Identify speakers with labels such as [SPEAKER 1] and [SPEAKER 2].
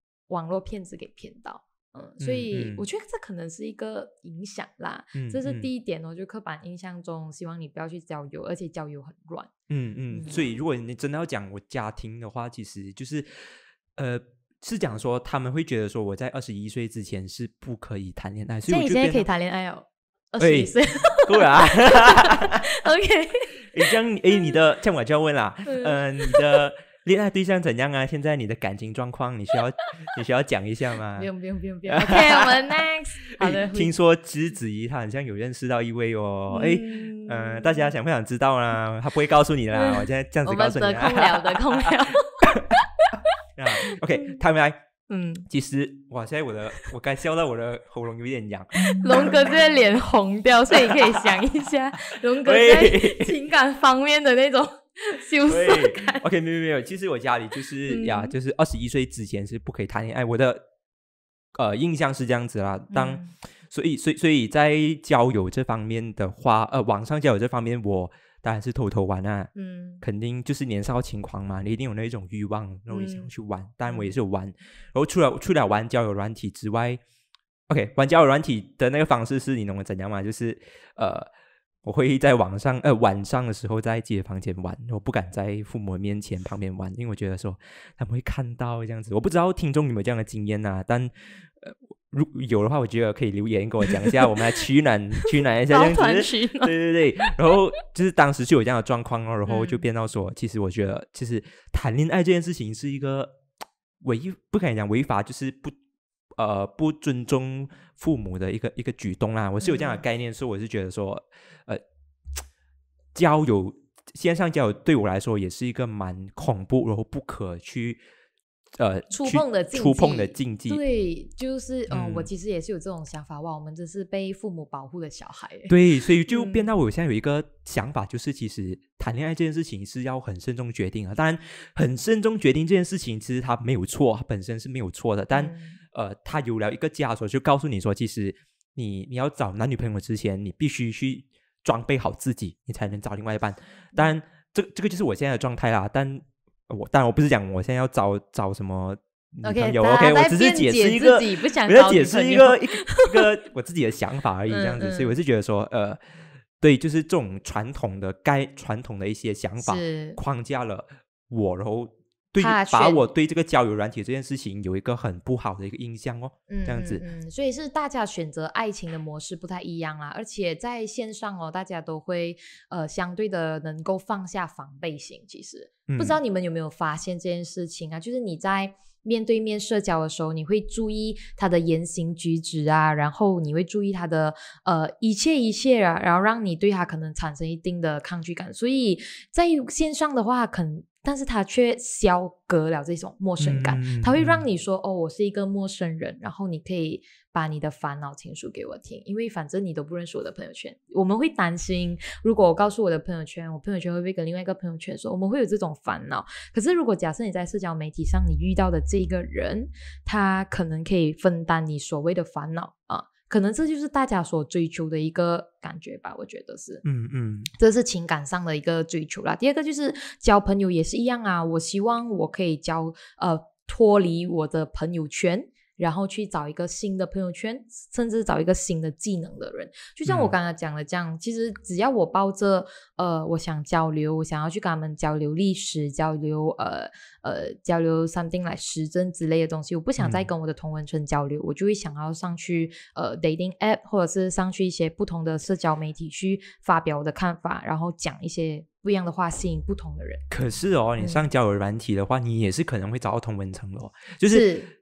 [SPEAKER 1] 网络骗子给骗到。嗯，所
[SPEAKER 2] 嗯
[SPEAKER 1] 以
[SPEAKER 2] 嗯
[SPEAKER 1] 我觉得这可能是一个影响啦，
[SPEAKER 2] 嗯
[SPEAKER 1] 这是
[SPEAKER 2] 嗯
[SPEAKER 1] 第一点哦，就刻板印象中，希望你不要去交友，而且交友很乱。
[SPEAKER 2] 嗯嗯，所以如果你真的要讲我家庭的话，其实就是呃。是讲说他们会觉得说我在二十一岁之前是不可以谈恋爱，所以
[SPEAKER 1] 你现在可以谈恋爱哦，二十一
[SPEAKER 2] 哎
[SPEAKER 1] 岁
[SPEAKER 2] 够了啊
[SPEAKER 1] ！，OK，
[SPEAKER 2] 诶这样诶，你的这样我就要问啦，
[SPEAKER 1] 嗯
[SPEAKER 2] 呃，你的恋爱对象怎样啊？现在你的感情状况，你需要你需要讲一下吗
[SPEAKER 1] 不？用 不用不用不用，OK，我们 next，好的，
[SPEAKER 2] 诶听说芝子怡她好像有认识到一位哦，诶，
[SPEAKER 1] 嗯
[SPEAKER 2] 呃，大家想不想知道呢？她不会告诉你啦，我现在这样子告诉你
[SPEAKER 1] 得空聊的空聊，
[SPEAKER 2] 啊。OK，他们来，
[SPEAKER 1] 嗯，
[SPEAKER 2] 其实哇，现在我的我该笑到我的喉咙有点痒。
[SPEAKER 1] 龙哥这个脸红掉，所以你可以想一下，龙哥在情感方面的那种 羞涩
[SPEAKER 2] 对
[SPEAKER 1] 感。
[SPEAKER 2] ，OK，没有没有，其实我家里就是、呀，
[SPEAKER 1] 嗯
[SPEAKER 2] 就是二十一岁之前是不可以谈恋爱，我的呃印象是这样子啦。当、
[SPEAKER 1] 嗯
[SPEAKER 2] 所以所以所以在交友这方面的话，呃，网上交友这方面，我当然是偷偷玩啊。
[SPEAKER 1] 嗯
[SPEAKER 2] 肯定就是年少轻狂嘛，你一定有那种欲望，然后也想
[SPEAKER 1] 嗯
[SPEAKER 2] 去玩。当然我也是有玩，然后除了除了玩交友软体之外，OK，玩交友软体的那个方式是你懂我怎样嘛？就是呃，我会在网上呃晚上的时候在自己的房间玩，我不敢在父母面前旁边玩，因为我觉得说他们会看到这样子。我不知道听众有没有这样的经验呐、但呃如有的话，我觉得可以留言跟我讲一下，我们来取暖 取暖一下这样子。对对对，然后就是当时就有这样的状况哦，然后就
[SPEAKER 1] 嗯
[SPEAKER 2] 变到说，其实我觉得，其实谈恋爱这件事情是一个 违不敢讲违法，就是不呃不尊重父母的一个一个举动啦。我是有这样的
[SPEAKER 1] 嗯
[SPEAKER 2] 概念，所以我是觉得说，呃，交友线上交友对我来说也是一个蛮恐怖，然后不可去呃
[SPEAKER 1] 触碰的禁
[SPEAKER 2] 触碰的禁忌。
[SPEAKER 1] 对，就是嗯、呃我
[SPEAKER 2] 嗯
[SPEAKER 1] 其实也是有这种想法，哇，我们真是被父母保护的小孩。
[SPEAKER 2] 对，所以就变
[SPEAKER 1] 嗯
[SPEAKER 2] 到我现在有一个想法，就是其实谈恋爱这件事情是要很慎重决定啊。当然，很慎重决定这件事情，其实它没有错，它本身是没有错的。但、
[SPEAKER 1] 嗯
[SPEAKER 2] 呃，他有了一个枷锁，就告诉你说，其实你你要找男女朋友之前，你必须去装备好自己，你才能找另外一半。当然，这这个就是我现在的状态啦。但我当然我不是讲我现在要找找什么女
[SPEAKER 1] OK，
[SPEAKER 2] 朋友，OK，我只是
[SPEAKER 1] 解
[SPEAKER 2] 释一个
[SPEAKER 1] 不想
[SPEAKER 2] 我在
[SPEAKER 1] 找女朋
[SPEAKER 2] 解释一个一个我自己的想法而已，这样子，
[SPEAKER 1] 嗯
[SPEAKER 2] 所以我是觉得说，呃，对，就是这种传统的该传统的一些想法框架了我，然后对把我对这个交友软体这件事情有一个很不好的一个印象哦。
[SPEAKER 1] 嗯
[SPEAKER 2] 这样子
[SPEAKER 1] 嗯嗯，所以是大家选择爱情的模式不太一样啦，而且在线上哦，大家都会呃相对的能够放下防备心。其实、不知道
[SPEAKER 2] 嗯
[SPEAKER 1] 你们有没有发现这件事情啊？就是你在面对面社交的时候，你会注意他的言行举止啊，然后你会注意他的呃一切一切啊，然后让你对他可能产生一定的抗拒感。所以在线上的话，肯但是它却消隔了这种陌生感，
[SPEAKER 2] 嗯
[SPEAKER 1] 它会让
[SPEAKER 2] 嗯
[SPEAKER 1] 你说哦，我是一个陌生人，然后你可以把你的烦恼倾诉给我听，因为反正你都不认识我的朋友圈，我们会担心，如果我告诉我的朋友圈，我朋友圈会不会跟另外一个朋友圈说，我们会有这种烦恼。可是如果假设你在社交媒体上你遇到的这一个人，他可能可以分担你所谓的烦恼啊。可能这就是大家所追求的一个感觉吧，我觉得是。
[SPEAKER 2] 嗯嗯
[SPEAKER 1] 这是情感上的一个追求啦。第二个就是交朋友也是一样啊，我希望我可以交呃脱离我的朋友圈。然后去找一个新的朋友圈，甚至找一个新的技能的人。就像我
[SPEAKER 2] 嗯。
[SPEAKER 1] 刚刚讲的这样，其实只要我抱着呃，我想交流，我想要去跟他们交流历史，交流呃呃交流 something 来时政之类的东西，我不想再
[SPEAKER 2] 嗯。
[SPEAKER 1] 跟我的同文村交流，我就会想要上去呃 dating app 或者是上去一些不同的社交媒体去发表我的看法，然后讲一些不一样的话，吸引不同的人。
[SPEAKER 2] 可是哦，你
[SPEAKER 1] 嗯。
[SPEAKER 2] 上交友软体的话，你也是可能会找到同文层的哦，就是